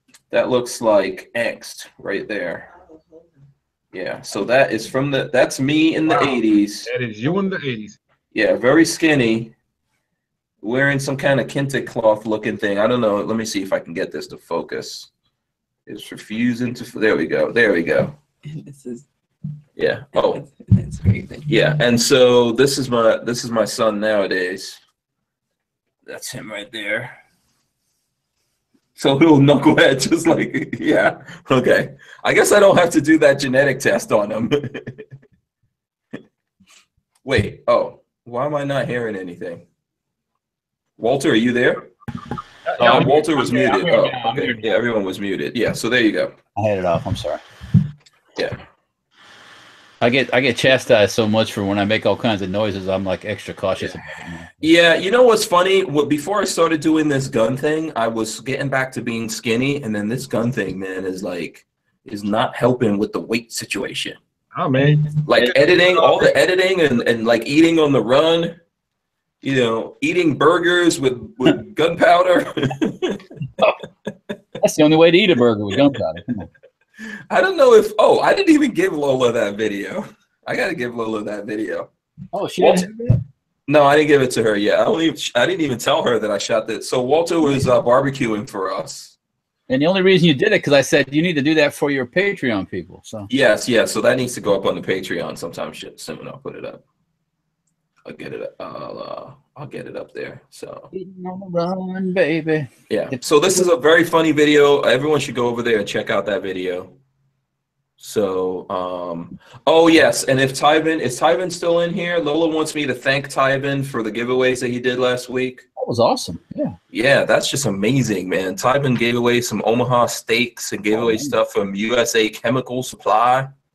that looks like angst right there. Yeah, so that is from the. That's me in the Wow. 80s. That is you in the 80s. Yeah, very skinny, wearing some kind of kente cloth looking thing. I don't know. Let me see if I can get this to focus. It's refusing to. There we go. There we go. This is Yeah. Oh, that's, that's great. yeah. And so this is my this is my son nowadays. That's him right there. So little knucklehead, just like yeah. Okay. I guess I don't have to do that genetic test on him. Wait. Oh, why am I not hearing anything? Walter, are you there? Uh, I'm. Walter was I'm here. Muted. here Oh, now. Okay. Yeah, everyone was muted. Yeah, so there you go. I had it off. I'm sorry. Yeah. I get I get chastised so much for when I make all kinds of noises. I'm like extra cautious. About it. Yeah, you know what's funny? What before I started doing this gun thing, I was getting back to being skinny, and then this gun thing, man, is like is not helping with the weight situation. Oh man, Like Yeah. editing, all the editing and, and like eating on the run, you know, eating burgers with, with gunpowder. That's the only way to eat a burger with gunpowder. I don't know if oh, I didn't even give Lola that video. I gotta give Lola that video. Oh, she Walter-. No, I didn't give it to her yet. I don't even I didn't even tell her that I shot that. So Walter was uh, barbecuing for us. And the only reason you did it because I said you need to do that for your Patreon people. So Yes, yes. So that needs to go up on the Patreon sometime shit, soon. I'll put it up. I'll get it. I'll uh, I'll get it up there. So run, baby. yeah. So this is a very funny video. Everyone should go over there and check out that video. So um oh yes, and if Tyvin is Tyvin still in here? Lola wants me to thank Tyvin for the giveaways that he did last week. That was awesome. Yeah. Yeah, that's just amazing, man. Tyvin gave away some Omaha steaks and gave away Oh. stuff from USA Chemical Supply.